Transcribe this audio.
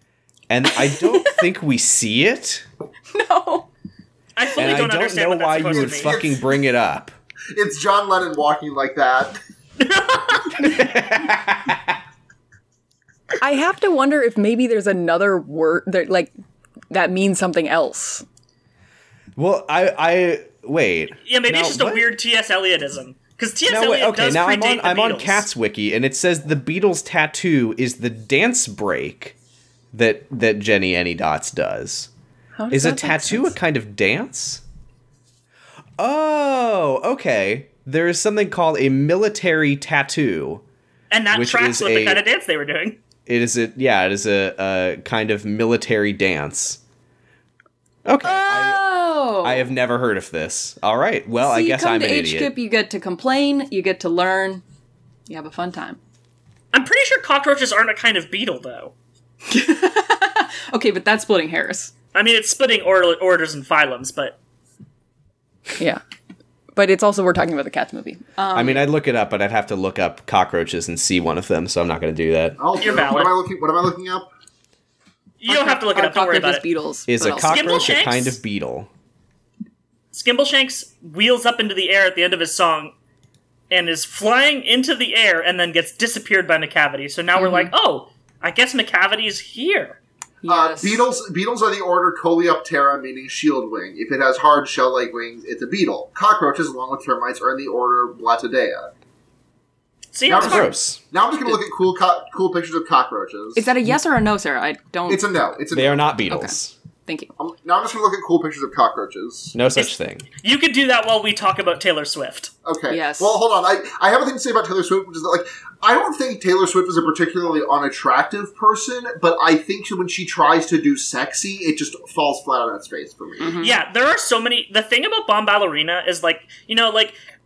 And I don't think we see it. no. I fully And I don't, don't understand know what that's why you supposed would to mean. fucking bring it up. It's John Lennon walking like that. I have to wonder if maybe there's another word that like that means something else. Well, I I wait. yeah, maybe it's Now, just a what- weird T.S. Eliotism. Because T.S. Now wait, Eliot okay, does now I'm predate on the I'm on Beatles. Cats Wiki and it says the Beatles tattoo is the dance break that that Jenny Any Dots does. How does Is a that make tattoo a sense? kind of dance? Oh, okay. There is something called a military tattoo. and that which tracks is with the a- kind of dance they were doing. It is a yeah, it is a, a kind of military dance. Okay. I, Oh, I have never heard of this. All right. Well, So I you guess come I'm to an H idiot. Kip, you get to complain, you get to learn, you have a fun time. I'm pretty sure cockroaches aren't a kind of beetle, though. Okay, but that's splitting hairs. I mean, it's splitting or- orders and phylums, but Yeah, but it's also we're talking about the cats movie. Um, I mean, I'd look it up, but I'd have to look up cockroaches and see one of them, so I'm not going to do that. Oh, You're what valid. am I looking? What am I looking up? you don't have to look it our up. Don't worry cockroach about is it. Beatles Is but a also- cockroach a Skimbleshanks? kind of beetle? Skimbleshanks wheels up into the air at the end of his song and is flying into the air and then gets disappeared by McCavity. So now we're like, oh, I guess McCavity's here. Uh, Yes. beetles. Beetles are the order Coleoptera, meaning shield wing. If it has hard shell-like wings, it's a beetle. Cockroaches, along with termites, are in the order Blatodea. See, Now it's it's hard. Gross. Now I'm just gonna look at cool, co- cool pictures of cockroaches. Is that a yes or a no, Sarah? I don't. It's a no. It's a They no. are not beetles. Thank you. I'm- now I'm just gonna look at cool pictures of cockroaches. No such thing. You could do that while we talk about Taylor Swift. Okay. Yes. Well, hold on. I, I have a thing to say about Taylor Swift, which is that, like, I don't think Taylor Swift is a particularly unattractive person, but I think when she tries to do sexy, it just falls flat on its face for me. Mm-hmm. Yeah, there are so many. The thing about Bomb Ballerina is like, you know, like